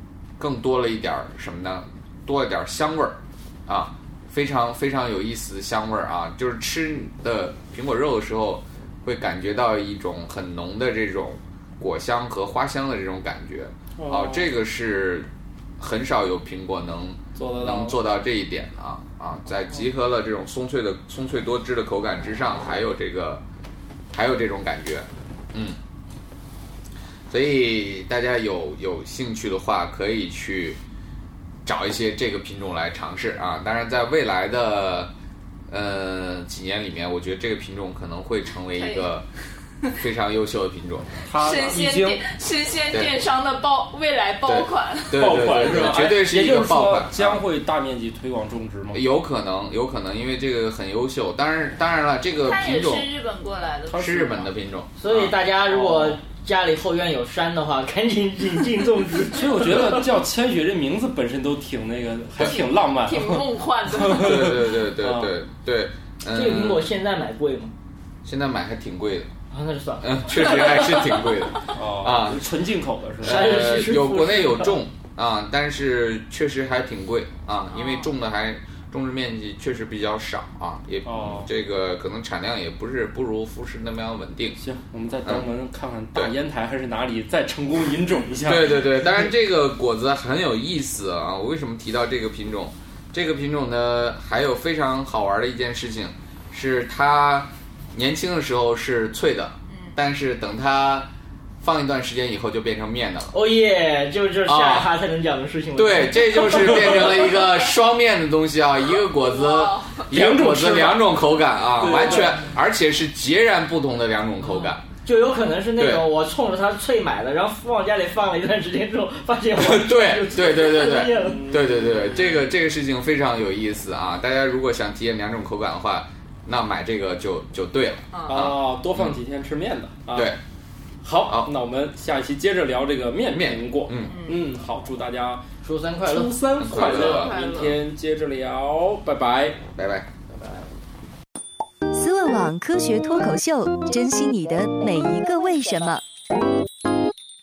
更多了一点儿什么呢？多了点儿香味儿啊，非常非常有意思的香味儿啊，就是吃的苹果肉的时候，会感觉到一种很浓的这种果香和花香的这种感觉。哦啊，这个是很少有苹果能做得到能做到这一点啊啊，在集合了这种松脆的松脆多汁的口感之上，还有这个还有这种感觉，嗯。所以大家有有兴趣的话，可以去找一些这个品种来尝试啊。当然，在未来的呃几年里面，我觉得这个品种可能会成为一个 非常优秀的品种。它生已鲜经电生鲜对电商的爆未来爆款，对爆对款对是吧哎对？绝对是一也就个是爆说款，啊将会大面积推广种植吗？有可能，有可能，因为这个很优秀。当然，当然了，这个它也品是种日本过来的。它是日本的品种，所以啊大家如果家里后院有山的话，赶紧 引进种植。其实我觉得叫千雪这名字本身都挺那个，还挺浪漫。挺梦幻 的，对对对对对对，啊这个苹果嗯，现在买贵吗？现在买还挺贵的， 啊，那就算了。嗯，确实还是挺贵 的。哦啊纯进口的是吧？山呃，是是有富士啊国内有种啊，但是确实还挺贵啊，因为种的还种植面积确实比较少啊，也、哦这个可能产量也不是不如富士那么样稳定。行，我们在当门看看大烟台还是哪里，再成功引种一下。嗯对对对，当然这个果子很有意思啊！我为什么提到这个品种？这个品种呢，还有非常好玩的一件事情，是它年轻的时候是脆的，嗯但是等它放一段时间以后就变成面的了。哦耶，就就是下啊一趴才能讲的事情。我 对，觉这就是变成了一个双面的东西啊，一个果子哇，一个果两种吃子法两种口感啊，对对完全而且是截然不同的两种口感。 得就有可能是那对种我冲着它脆买的，然后往家里放了一段时间之后，发现我对对对对 对发现了对对对，这个这个事情非常有意思啊！大家如果想体验两种口感的话，那买这个就就对了。嗯啊，多放几天吃面的。啊、对，，好，好那我们下一期接着聊这个面面苹果。嗯，嗯，好，祝大家初三快乐初。三快乐快！乐明天接着聊，拜拜。拜拜。思问网科学脱口秀，珍惜你的每一个为什么。